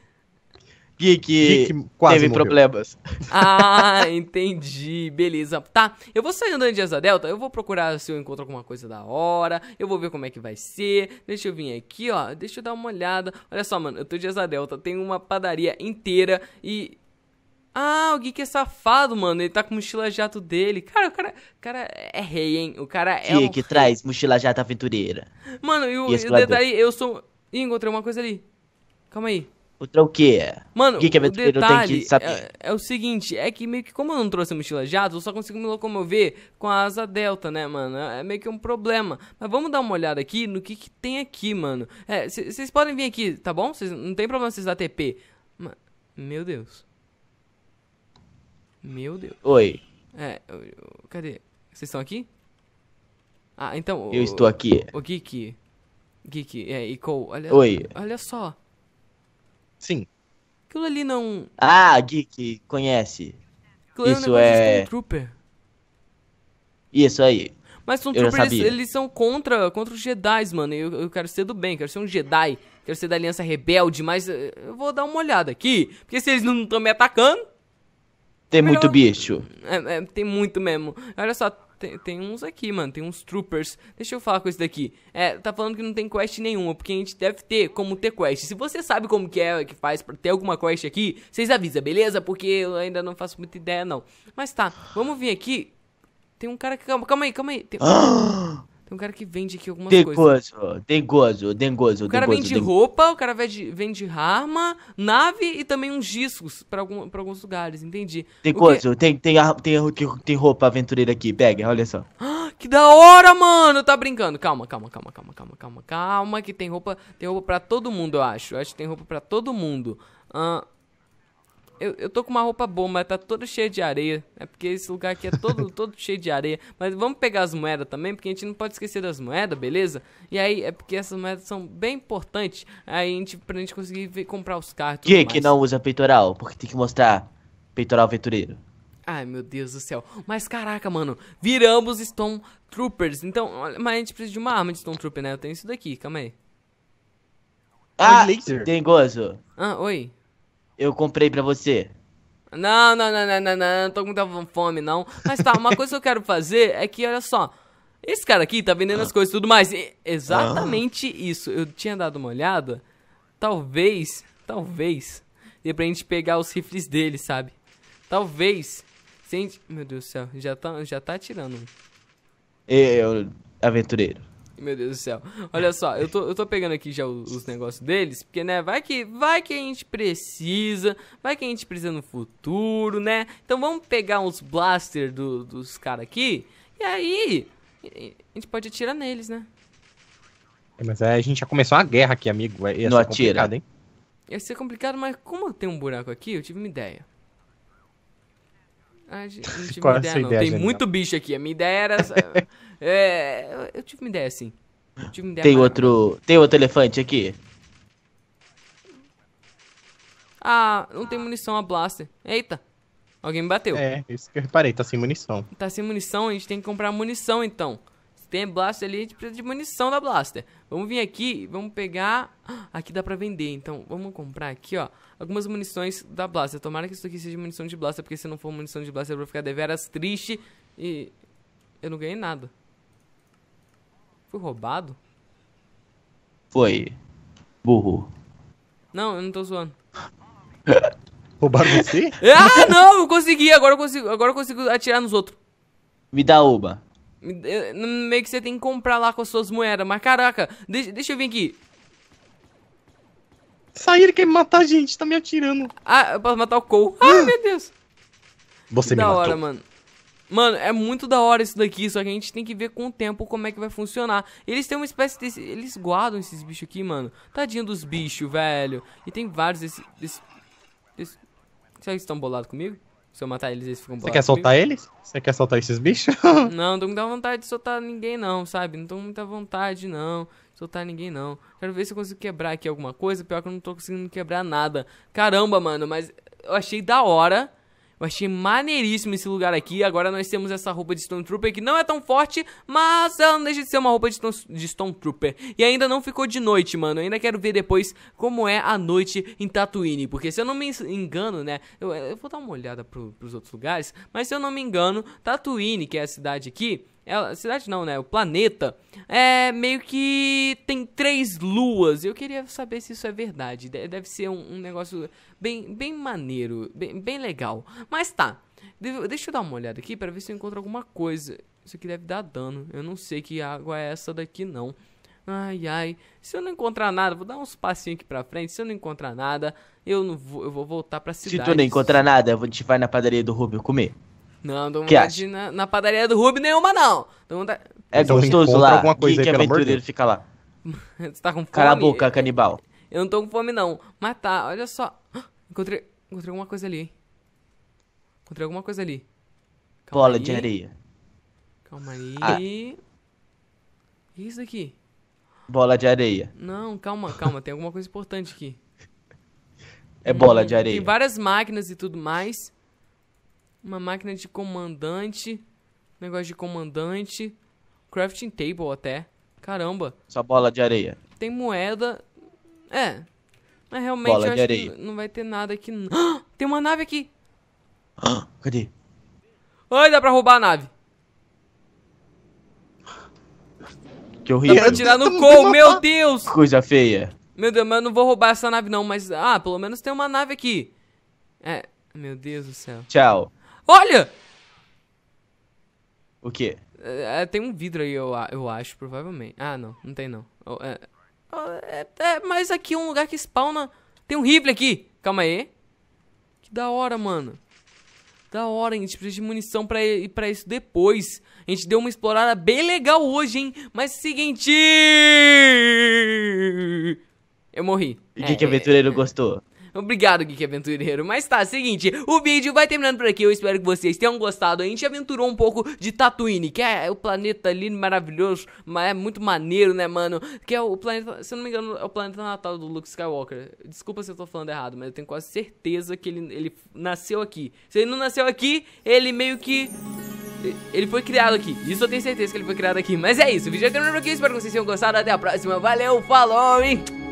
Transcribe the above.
Geek, Geek quase teve morreu. problemas. Ah, entendi. Beleza. Tá, eu vou sair andando de asa delta. Eu vou procurar se eu encontro alguma coisa da hora. Eu vou ver como é que vai ser. Deixa eu vir aqui, ó. Deixa eu dar uma olhada. Olha só, mano. Eu tô de asa delta. Tem uma padaria inteira e. Ah, o Geek é safado, mano. Ele tá com mochila jato dele. Cara, o cara, o cara é rei, hein? O cara é um Geek rei. traz mochila jata aventureira. Mano, e o, E o detalhe, eu sou. Ih, encontrei uma coisa ali. Calma aí. Outra o quê? Mano, o aventureiro tem detalhe que saber. é, é o seguinte, é que meio que como eu não trouxe mochila jato, eu só consigo me locomover com a asa delta, né, mano? É meio que um problema. Mas vamos dar uma olhada aqui no que, que tem aqui, mano. É, vocês podem vir aqui, tá bom? Cês- não tem problema vocês dar TP. Meu Deus. Meu Deus. Oi, É, eu- eu- cadê? Vocês estão aqui? Ah, então... eu o- estou aqui. O Geek... Geek, é, e Cole, olha... Oi. Olha só. Sim. Aquilo ali não... Ah, Geek, conhece. Aquilo Isso é um é- Stormtrooper. Isso aí. Mas Stone já Troopers, eles, eles são contra, contra os Jedi, mano. Eu, eu quero ser do bem, quero ser um Jedi. Quero ser da Aliança Rebelde, mas eh, eu vou dar uma olhada aqui. Porque se eles não estão me atacando, Tem Melhor- muito bicho. é- é, tem muito mesmo. Olha só, tem, tem uns aqui, mano. Tem uns Troopers. Deixa eu falar com esse daqui. É, tá falando que não tem quest nenhuma, porque a gente deve ter como ter quest. Se você sabe como que é, que faz pra ter alguma quest aqui, vocês avisam, beleza? Porque eu ainda não faço muita ideia, não. Mas tá, vamos vir aqui. Tem um cara que... Calma, calma aí, calma aí. Tem, tem um cara que vende aqui algumas coisas. Dengoso, dengoso, dengoso, O cara dengoso. vende dengoso. roupa, o cara vende, vende arma, nave e também uns discos pra, algum, pra alguns lugares, entendi. Dengoso, tem, tem, tem, tem, tem roupa aventureira aqui, pega, olha só. Que da hora, mano! Tá brincando. Calma, calma, calma, calma, calma, calma, calma. Que tem roupa. Tem roupa pra todo mundo, eu acho. Eu acho que tem roupa pra todo mundo. Ahn, eu, eu tô com uma roupa boa, mas tá toda cheia de areia. É porque esse lugar aqui é todo, todo cheio de areia. Mas vamos pegar as moedas também, porque a gente não pode esquecer das moedas, beleza? E aí é porque essas moedas são bem importantes. Aí a gente, pra gente conseguir ver- comprar os carros. tudo Que que não usa peitoral? Porque tem que mostrar peitoral aventureiro. Ai, meu Deus do céu. Mas caraca, mano, viramos Stone Troopers. Então, mas a gente precisa de uma arma de Stone Trooper, né? Eu tenho isso daqui, calma aí. Ah, laser. Dengoso, Ah, oi. Eu comprei pra você. Não, não, não, não, não, não, não tô com muita fome, não. Mas tá, uma coisa que eu quero fazer é que, olha só. Esse cara aqui tá vendendo as coisas e tudo mais. E- exatamente isso. Eu tinha dado uma olhada. Talvez, talvez, dê pra gente pegar os rifles dele, sabe? Talvez. Se a gente... Meu Deus do céu, já tá, já tá atirando. Eu, aventureiro. Meu Deus do céu. Olha só, eu tô, eu tô pegando aqui já os, os negócios deles, porque, né, vai que, vai que a gente precisa, vai que a gente precisa no futuro, né? Então vamos pegar uns blaster do- dos caras aqui, e aí a gente pode atirar neles, né? Mas é, a gente já começou uma guerra aqui, amigo. Ia Não atira. complicado, hein? Ia ser complicado, mas como tem um buraco aqui, eu tive uma ideia. Ah, gente, não tive é ideia, não. ideia, Tem genial? muito bicho aqui. A minha ideia era. essa- é, eu tive uma ideia assim. Tive uma ideia Tem outro. Tem outro elefante aqui? Ah, não tem munição a blaster. Eita! Alguém me bateu. É, isso que eu reparei, tá sem munição. Tá sem munição, a gente tem que comprar munição então. Se tem blaster ali, a gente precisa de munição da blaster. Vamos vir aqui, vamos pegar. Ah, Aqui dá pra vender, então vamos comprar aqui, ó. Algumas munições da blaster. Tomara que isso aqui seja munição de blaster, porque se não for munição de blaster eu vou ficar deveras triste e. Eu não ganhei nada. Fui roubado? Foi. Burro. Não, eu não tô zoando. Roubaram você? Ah, não, eu consegui, agora eu consigo, agora eu consigo atirar nos outros. Me dá eh, Meio que você tem que comprar lá com as suas moedas. Mas caraca, deixa, deixa eu vir aqui. Saíram quer me matar a gente, tá me atirando. Ah, eu posso matar o Cole. Ah, meu Deus. Você Que me da matou. hora, mano. Mano, é muito da hora isso daqui, só que a gente tem que ver com o tempo como é que vai funcionar. Eles têm uma espécie desse. Eles guardam esses bichos aqui, mano. Tadinho dos bichos, velho. E tem vários desse. desse, desse... Será que eles estão bolados comigo? Se eu matar eles, eles ficam Você bolados quer soltar eles? Você quer soltar esses bichos? comigo? Não, não tô com muita vontade de soltar ninguém, não, sabe? Não tô com muita vontade, não. Soltar ninguém, não. Quero ver se eu consigo quebrar aqui alguma coisa. Pior que eu não tô conseguindo quebrar nada. Caramba, mano, mas eu achei da hora. Eu achei maneiríssimo esse lugar aqui. Agora nós temos essa roupa de Stone Trooper que não é tão forte, mas ela não deixa de ser uma roupa de Stone, de Stone Trooper. E ainda não ficou de noite, mano. Eu ainda quero ver depois como é a noite em Tatooine. Porque se eu não me engano, né? Eu, eu vou dar uma olhada pro, pros outros lugares. Mas se eu não me engano, Tatooine, que é a cidade aqui. Ela, cidade não, né? O planeta é meio que tem três luas. Eu queria saber se isso é verdade. De- Deve ser um, um negócio bem, bem maneiro, bem, bem legal. Mas tá. De- Deixa eu dar uma olhada aqui para ver se eu encontro alguma coisa. Isso aqui deve dar dano. Eu não sei que água é essa daqui, não. Ai, ai. Se eu não encontrar nada, vou dar uns passinhos aqui pra frente. Se eu não encontrar nada, eu não vou, eu vou voltar pra Se cidade. tu não encontrar nada, a gente vai na padaria do Rubio comer. Não, não vontade de ir na, na padaria do Ruby nenhuma, não. Dou vontade... É Então gostoso lá. alguma coisa aí, amor de aventureiro fica lá. Você tá com fome? Cala a boca, canibal. Eu não tô com fome, não. Mas tá, olha só. Encontrei, encontrei alguma coisa ali, hein? Encontrei alguma coisa ali. Calma Bola aí. de areia. Calma aí. Ah. O que é isso aqui? Bola de areia. Não, calma, calma. Tem alguma coisa importante aqui. É bola Hum, de areia. Tem várias máquinas e tudo mais. Uma máquina de comandante. Negócio de comandante. Crafting table até. Caramba. Só bola de areia. Tem moeda. É. Mas realmente Bola eu de acho areia. que não vai ter nada aqui. Ah, Tem uma nave aqui. Ah, Cadê? Ai, dá pra roubar a nave. Que Dá horrível. pra tirar no bem meu. Deus. Coisa feia. Meu Deus, mas eu não vou roubar essa nave não, mas... Ah, pelo menos tem uma nave aqui. É, meu Deus do céu. Tchau. Olha! O quê? É, tem um vidro aí, eu, eu acho, provavelmente. Ah, não, não tem não. É, é, é, mas aqui é um lugar que spawna. Tem um rifle aqui. Calma aí. Que da hora, mano. Da hora, a gente precisa de munição pra ir pra isso depois. A gente deu uma explorada bem legal hoje, hein? Mas seguinte. Eu morri. E É, que, que aventureiro gostou? Obrigado, Geek Aventureiro. Mas tá, seguinte, o vídeo vai terminando por aqui. Eu espero que vocês tenham gostado. A gente aventurou um pouco de Tatooine, que é o planeta lindo, maravilhoso, mas é muito maneiro, né, mano? Que é o planeta, se eu não me engano, é o planeta natal do Luke Skywalker. Desculpa se eu tô falando errado, mas eu tenho quase certeza que ele, ele nasceu aqui. Se ele não nasceu aqui, ele meio que. Ele foi criado aqui. Isso eu tenho certeza que ele foi criado aqui. Mas é isso. O vídeo vai terminando aqui. Espero que vocês tenham gostado. Até a próxima. Valeu, falou e.